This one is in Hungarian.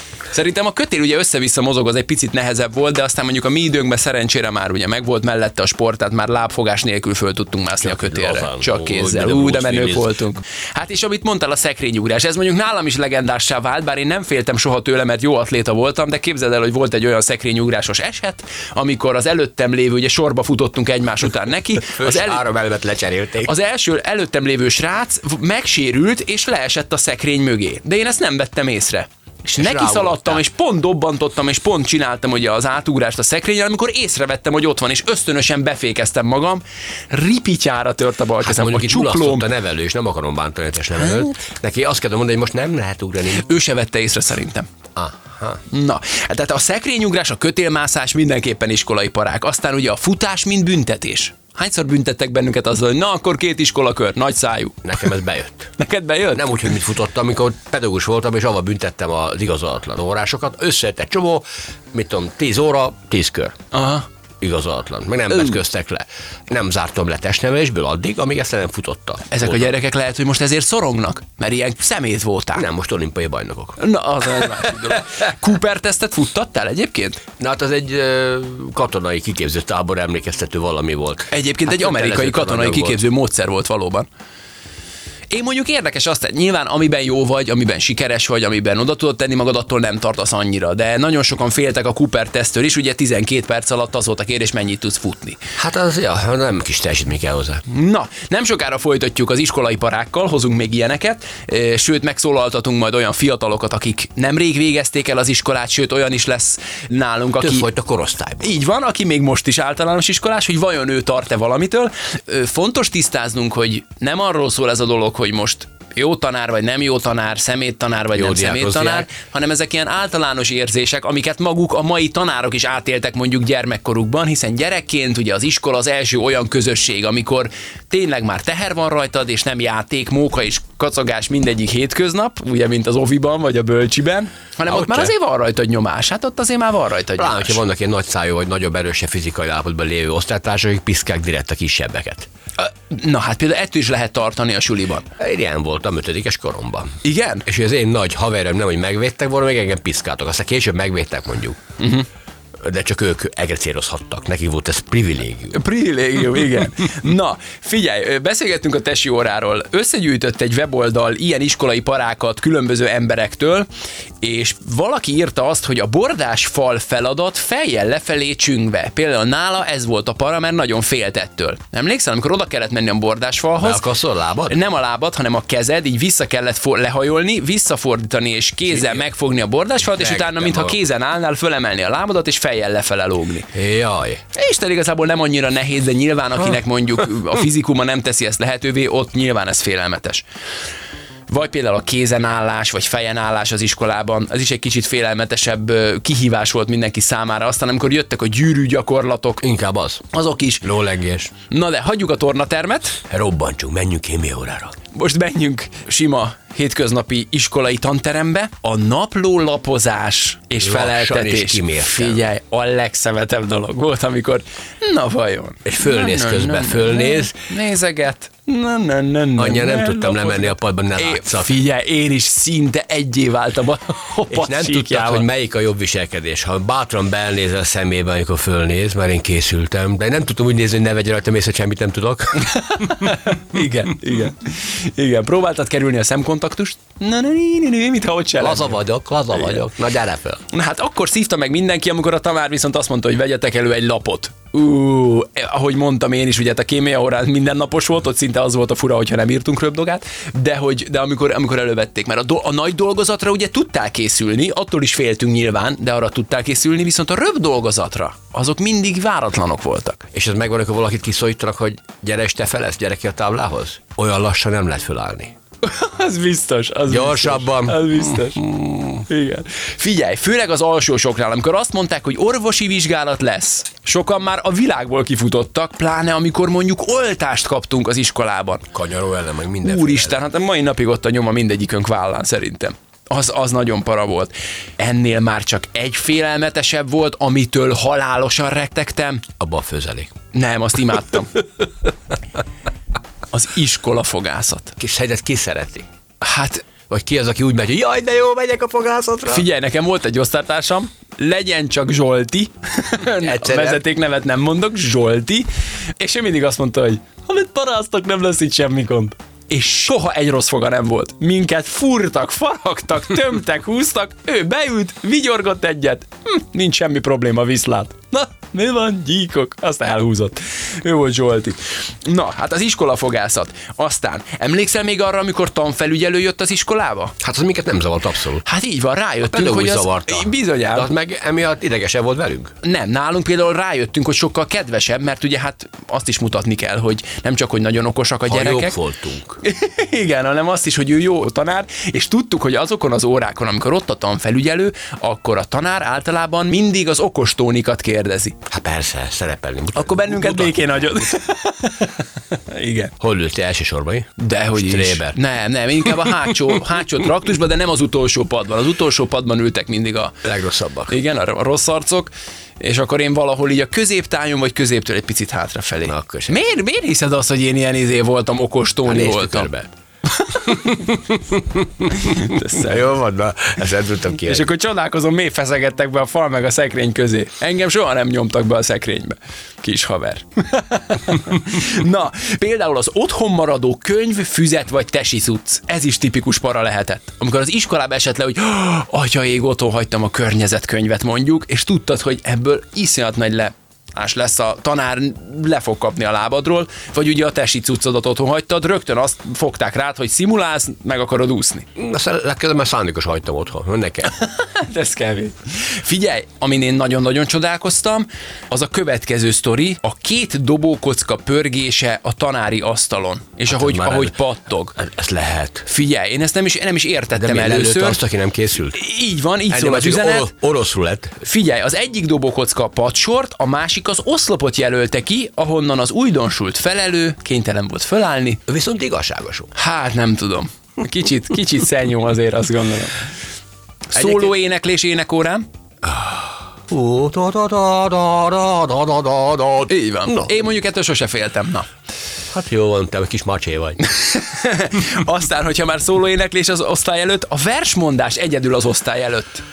Szerintem a kötél ugye össze-vissza mozog, az egy picit nehezebb volt, de aztán mondjuk a mi időnkben szerencsére már ugye megvolt mellette a sport, tehát már lábfogás nélkül föl tudtunk mászni Csak a kötélre. lazán. Csak Ó, kézzel. de Ú, de Bruce menők Willis. voltunk. Hát és amit mondtál a szekrényugrás, ez mondjuk nálam is legendássá vált, bár én nem féltem soha tőle, mert jó atléta voltam, de képzeld el, hogy volt egy olyan szekrényugrásos eset, amikor az előttem lévő, ugye sorba futottunk egymás után neki, az Az elő, három elvet lecserélték. az első előttem lévő srác v- megsérült, és leesett a szekrény mögé. De én ezt nem vettem észre. És, és neki ráugrottam. szaladtam, és pont dobbantottam, és pont csináltam ugye az átugrást a szekrényen, amikor észrevettem, hogy ott van, és ösztönösen befékeztem magam. Ripityára tört a Hát? bal Hát kezem, mondjuk aki itt csúklom. csuklóm. a nevelő, és nem akarom bántani a nevelőt. Neki azt kell mondani, hogy most nem lehet ugrani. Ő se vette észre szerintem. Aha. Na, hát tehát a szekrényugrás, a kötélmászás mindenképpen iskolai parák. Aztán ugye a futás, mint büntetés. Hányszor büntettek bennünket azzal, hogy na akkor két iskolakör, nagy szájú. Nekem ez bejött. Neked bejött? Nem úgy, hogy mit futottam, amikor pedagógus voltam, és avval büntettem az igazolatlan órásokat. Összejött egy csomó, mit tudom, 10 óra, 10 kör. Aha. Igazolatlan. Meg nem beszköztek le. Nem zártam le testnevelésből addig, amíg ezt le nem futottam. Ezek a Voltam. gyerekek lehet, hogy most ezért szorongnak, mert ilyen szemét voltál. Nem, most olimpiai bajnokok. Na, az egy másik dolog. Cooper tesztet futtattál egyébként? Na hát az egy ö, katonai kiképző tábor emlékeztető valami volt. Egyébként Hát egy amerikai kötelező katonai tananyag volt. kiképző módszer volt valóban. Én mondjuk érdekes azt, hogy nyilván amiben jó vagy, amiben sikeres vagy, amiben oda tudod tenni magad, attól nem tartasz annyira. De nagyon sokan féltek a Cooper tesztől is, ugye 12 perc alatt az volt a kérdés, mennyit tudsz futni. Hát az, ja, nem kis teljesítmény kell hozzá. Na, nem sokára folytatjuk az iskolai parákkal, hozunk még ilyeneket, ö, sőt, megszólaltatunk majd olyan fiatalokat, akik nemrég végezték el az iskolát, sőt, olyan is lesz nálunk, aki... Többfajta korosztályban. Így van, aki még most is általános iskolás, hogy vajon ő tart-e valamitől. Ö, Fontos tisztáznunk, hogy nem arról szól ez a dolog, hogy most jó tanár vagy nem jó tanár, szeméttanár vagy Jó nem diák, rossz szeméttanár, diák. hanem ezek ilyen általános érzések, amiket maguk a mai tanárok is átéltek mondjuk gyermekkorukban, hiszen gyerekként ugye az iskola az első olyan közösség, amikor tényleg már teher van rajtad, és nem játék, móka és kacagás mindegyik hétköznap, ugye mint az oviban vagy a bölcsiben, hanem Há, ott ott már se. azért van rajtad nyomás, hát ott azért már van rajtad Pláne, nyomás. hogyha vannak ilyen nagy szájú, vagy nagyobb erősebb fizikai állapotban lévő osztálytársak, akik piszkák direkt a kisebbeket. Na hát például ettől is lehet tartani a suliban. Én ilyen voltam ötödikes koromban. Igen? És az én nagy haverem nem, hogy megvédtek volna, meg engem piszkáltak. Aztán később megvédtek mondjuk. Uh-huh. de csak ők egrecérozhattak. Nekik volt ez privilégium. Privilégium, igen. Na, figyelj, beszélgettünk a tesi óráról. Összegyűjtött egy weboldal ilyen iskolai parákat különböző emberektől, és valaki írta azt, hogy a bordás fal feladat fejjel lefelé csüngve. Például nála ez volt a para, mert nagyon félt ettől. Emlékszel, amikor oda kellett menni a bordás falhoz? Elkaszol lábad? Nem a lábad, hanem a kezed, így vissza kellett for- lehajolni, visszafordítani és kézzel megfogni a bordásfalat, és Meg utána, nem mintha hallom. kézen állnál, fölemelni a lábadat és fejjel lefele lógni. Jaj. Isten igazából nem annyira nehéz, de nyilván akinek mondjuk a fizikuma nem teszi ezt lehetővé, ott nyilván ez félelmetes. Vagy például a kézenállás, vagy fejenállás az iskolában, ez is egy kicsit félelmetesebb ö, kihívás volt mindenki számára. Aztán amikor jöttek a gyűrű gyakorlatok, Inkább az. azok is. Lólengés. Na de hagyjuk a tornatermet, Robbantsunk, menjünk kémia órára. most menjünk sima hétköznapi iskolai tanterembe. A napló lapozás és Lassan és feleltetés. kimértem. Figyelj, a legszemetebb dolog volt, amikor na vajon. És fölnéz közben, fölnéz. Nézeget. Na, na, na, na, Anyja, nem tudtam lapoz- lemenni a padban, ne É, látszak. Figyelj, én is szinte egyé váltam a És nem tudtad, hogy melyik a jobb viselkedés. Ha bátran belnézel a szemébe, amikor fölnéz, már én készültem, de nem tudtam úgy nézni, hogy ne vegye rajtam észre, hogy semmit nem tudok. Igen, igen. Igen, próbáltad kerülni a szemkontaktust? Na, na, na, na, na, mintha ott se Laza lenne. vagyok, laza vagyok. Na gyere fel. Na hát akkor szívta meg mindenki, amikor a tanár viszont azt mondta, hogy vegyetek elő egy lapot. Ú, eh, ahogy mondtam én is, ugye hát a kémia órán mindennapos volt, ott szinte az volt a fura, hogyha nem írtunk röpdogát, de, hogy, de amikor, amikor elővették, mert a, do, a nagy dolgozatra ugye tudtál készülni, attól is féltünk nyilván, de arra tudtál készülni, viszont a röp dolgozatra azok mindig váratlanok voltak. És ez megvan, amikor valakit kiszorítanak, hogy gyere és te felesz, gyere ki a táblához. Olyan lassan nem lehet fölállni. az biztos, az Gyorsabban. Az biztos. Igen. Figyelj, főleg az alsósoknál, amikor azt mondták, hogy orvosi vizsgálat lesz, sokan már a világból kifutottak, pláne amikor mondjuk oltást kaptunk az iskolában. Kanyaró ellen, meg minden. Úristen, hát a mai napig ott a nyoma mindegyikünk vállán szerintem. Az, az nagyon para volt. Ennél már csak egy félelmetesebb volt, amitől halálosan rettegtem. Abba a főzelék. Nem, azt imádtam. Az iskola fogászat. És szerinted ki szereti? Hát Vagy ki az, aki úgy megy, hogy jaj, de jó, megyek a fogászatra? Figyelj, nekem volt egy osztálytársam, legyen csak Zsolti, a Egyszerűen. vezeték nevet nem mondok, Zsolti, és ő mindig azt mondta, hogy amit paráztak, nem lesz itt semmi gond. És soha egy rossz foga nem volt. Minket furtak, faragtak, tömtek, húztak, ő beült, vigyorgott egyet. Hm, nincs semmi probléma, viszlát. Na, mi van, gyíkok? Azt elhúzott. Ő volt Zsolti. Na, hát az iskolafogászat. Aztán, emlékszel még arra, amikor tanfelügyelő jött az iskolába? Hát az minket nem zavart abszolút. Hát így van, rájöttünk, Pedagógus hogy az zavarta. De hát- bizonyára. az meg emiatt idegesebb volt velünk. Nem, nálunk például rájöttünk, hogy sokkal kedvesebb, mert ugye hát azt is mutatni kell, hogy nem csak, hogy nagyon okosak a Ha gyerekek. jobb voltunk. Igen, hanem azt is, hogy ő jó tanár, és tudtuk, hogy azokon az órákon, amikor ott a tanfelügyelő, akkor a tanár általában mindig az okostónikat kérdezi. Hát persze, szerepelni. Akkor bennünket Mutatni. békén hagyod. Igen. Hol ültél elsősorban? Dehogy is. Stréber. Nem, nem, inkább a hátsó, hátsó traktusban, de nem az utolsó padban. Az utolsó padban ültek mindig a, Legrosszabbak. Igen, a a rossz arcok, és akkor én valahol így a középtájon, vagy középtől egy picit hátrafelé. Na, akkor sem. Hát miért, miért hiszed azt, hogy én ilyen izé voltam, okos tóni Nézd voltam? tükörbe. Tesszel, jó van, na, ezt nem tudtam ki. És akkor csodálkozom, miért feszegettek be a fal meg a szekrény közé. Engem soha nem nyomtak be a szekrénybe. Kis haver. Na, például az otthon maradó könyv, füzet vagy tesi cucc. Ez is tipikus para lehetett. Amikor az iskolába esett le, hogy "Ah, atya ég, otthon hagytam a környezetkönyvet mondjuk, és tudtad, hogy ebből iszonyat nagy le más lesz a tanár, le fog kapni a lábadról, vagy ugye a tesi cuccodat otthon hagytad, rögtön azt fogták rád, hogy szimulálsz, meg akarod úszni. Aztán legközelebb már szándékos hagytam otthon, hogy ne kell. Hát Ez kevés. Figyelj, amin én nagyon-nagyon csodálkoztam, az a következő sztori, a két dobókocka pörgése a tanári asztalon, és ahogy, Hát már ahogy el- pattog. Ez- Ez lehet. Figyelj, én ezt nem is, nem is De értettem mi először... először. azt, aki nem készült? Így van, így szól Ennyi, az vagy, hogy üzenet. oro- Orosz rulett. Figyelj, az egyik dobókocka a padsort, a másik az oszlopot jelölte ki, ahonnan az újdonsult felelő kénytelen volt fölállni. Viszont igazságos volt. Hát nem tudom. Kicsit, kicsit szennyom azért, azt gondolom. Szóló éneklés énekórám. Ó, da, da, da, da, da, da, da, da, da. Így van. Na, Én mondjuk ettől sose féltem. Na. hát jó van, te kis macsé vagy. Aztán, hogyha már szóló éneklés az osztály előtt, a versmondás egyedül az osztály előtt.